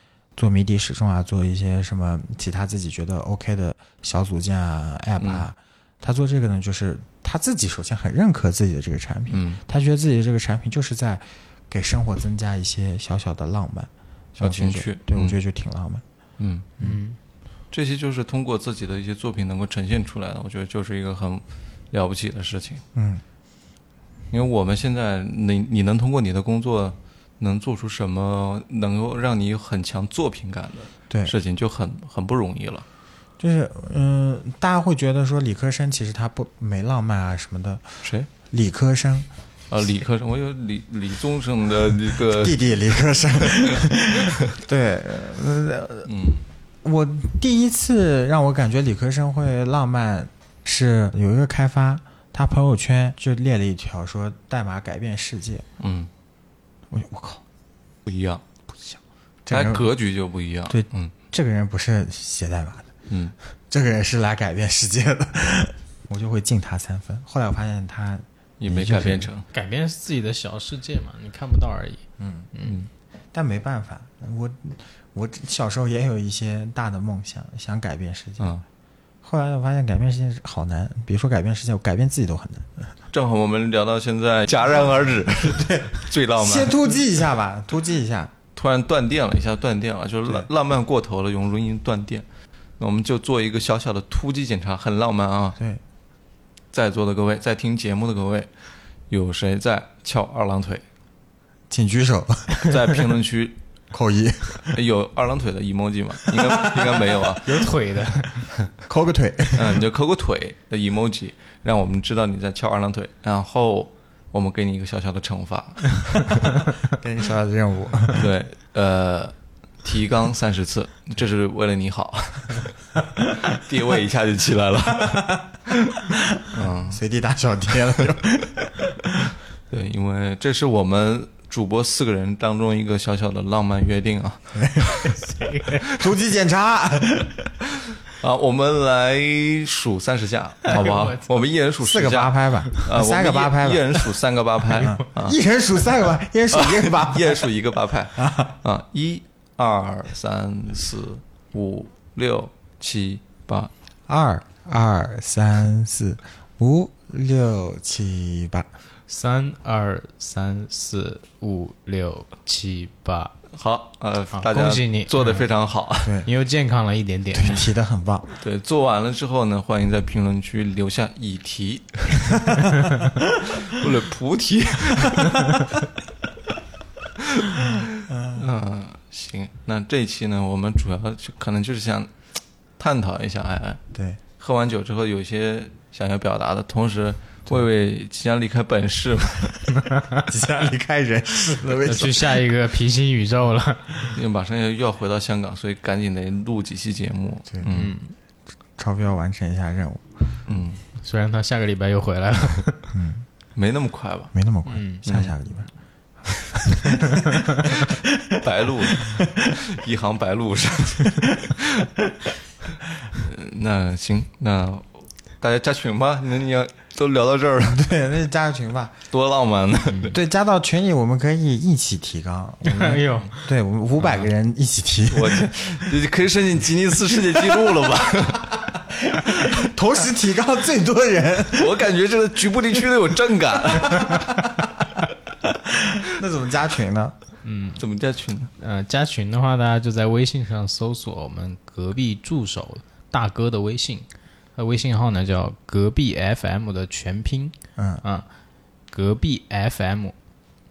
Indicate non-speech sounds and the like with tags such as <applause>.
做迷笛时钟啊，做一些什么其他自己觉得 OK 的小组件啊、App 啊。嗯他做这个呢，就是他自己首先很认可自己的这个产品，嗯，他觉得自己的这个产品就是在给生活增加一些小小的浪漫、小我觉得情趣对，我嗯觉得就挺浪漫。嗯，嗯，这些就是通过自己的一些作品能够呈现出来的，我觉得就是一个很了不起的事情。嗯，因为我们现在，你你能通过你的工作能做出什么能够让你有很强作品感对的，事情，就很很不容易了。就是嗯、大家会觉得说理科生其实他不没浪漫啊什么的，谁？理科生啊，理科生，我有理理综生的一 <laughs> 个， <laughs> 弟弟理科生，对，呃嗯我第一次让我感觉理科生会浪漫是有一个开发，他朋友圈就列了一条说代码改变世界，嗯，我我靠，不一样，这它个人格局就不一样。对嗯这个人不是写代码的，嗯，这个人是来改变世界的， <laughs> 我就会敬他三分。后来我发现他也没就是改变成。改变是自己的小世界嘛，你看不到而已。但没办法，我我小时候也有一些大的梦想，想改变世界。嗯，后来我发现改变世界是好难，别说改变世界，我改变自己都很难。正好我们聊到现在戛然而 <laughs> 止，最浪先漫。突击一 <laughs> 下吧，突击一下。突然断电了一下，断电了，就是浪浪漫过头了，用录音断电。那我们就做一个小小的突击检查，很浪漫啊！对，在座的各位，在听节目的各位，有谁在翘二郎腿？ <laughs> 请举手，在评论区哎 <laughs> 扣一，有二郎腿的 emoji 吗？应该应该没有啊。 <laughs> 有腿的，扣个腿。嗯，你就扣个腿的 emoji，让我们知道你在翘二郎腿，然后我们给你一个小小的惩罚。 <laughs> 给你小小的任务，对， <laughs> 呃，提纲三十次，这是为了你好， <laughs> 地位一下就起来了。嗯随地大小贴 <laughs> 了就。对，因为这是我们主播四个人当中一个小小的浪漫约定啊。突击检查，啊，我们来数三十下，好 <laughs> 不好哎呦我？我们一人数四十个八下，拍吧，啊，我三们个一八拍一吧，人数三个八 <laughs> 拍啊，一人数三个吧，一人数一个 <laughs> 八一拍。人数一个八拍啊，一、二、三、四、五、六、七、八，二二三四五六七八，三二三四五六七八，好，呃好，大家恭喜你做的非常好。对你又健康了一点点。对，提的很棒。对，做完了之后呢，欢迎在评论区留下议题，或者菩提。嗯，行，那这一期呢，我们主要就可能就是想探讨一下，哎哎，对， <laughs> 喝完酒之后有一些想要表达的，同时魏魏即将离开本市嘛，即将离开人世了，为要去下一个平行宇宙了。因为马上要又要回到香港，所以赶紧得录几期节目。对嗯超标完成一下任务，嗯，虽然他下个礼拜又回来了，没那么快吧？没那么快，嗯下下个礼拜。 <laughs> 白鹭，一行白鹭上 <laughs> 去。呃那行，那大家加群吧。那你要都聊到这儿了， <laughs> <laughs> 对，那就加个群吧。多浪漫呢！嗯对，加到群里，我们可以一起提纲。我们 <laughs> 哎呦，对，我们五百个人一起提，我这这可以申请吉尼斯世界纪录了吧？ <laughs> 同时提高最多人，我感觉这个局部地区都有震感。那怎么加群呢？怎么加群呢？呃，加群的话，大家就在微信上搜索我们隔壁助手大哥的微信，那微信号呢叫隔壁 FM 的全拼嗯啊，隔壁 FM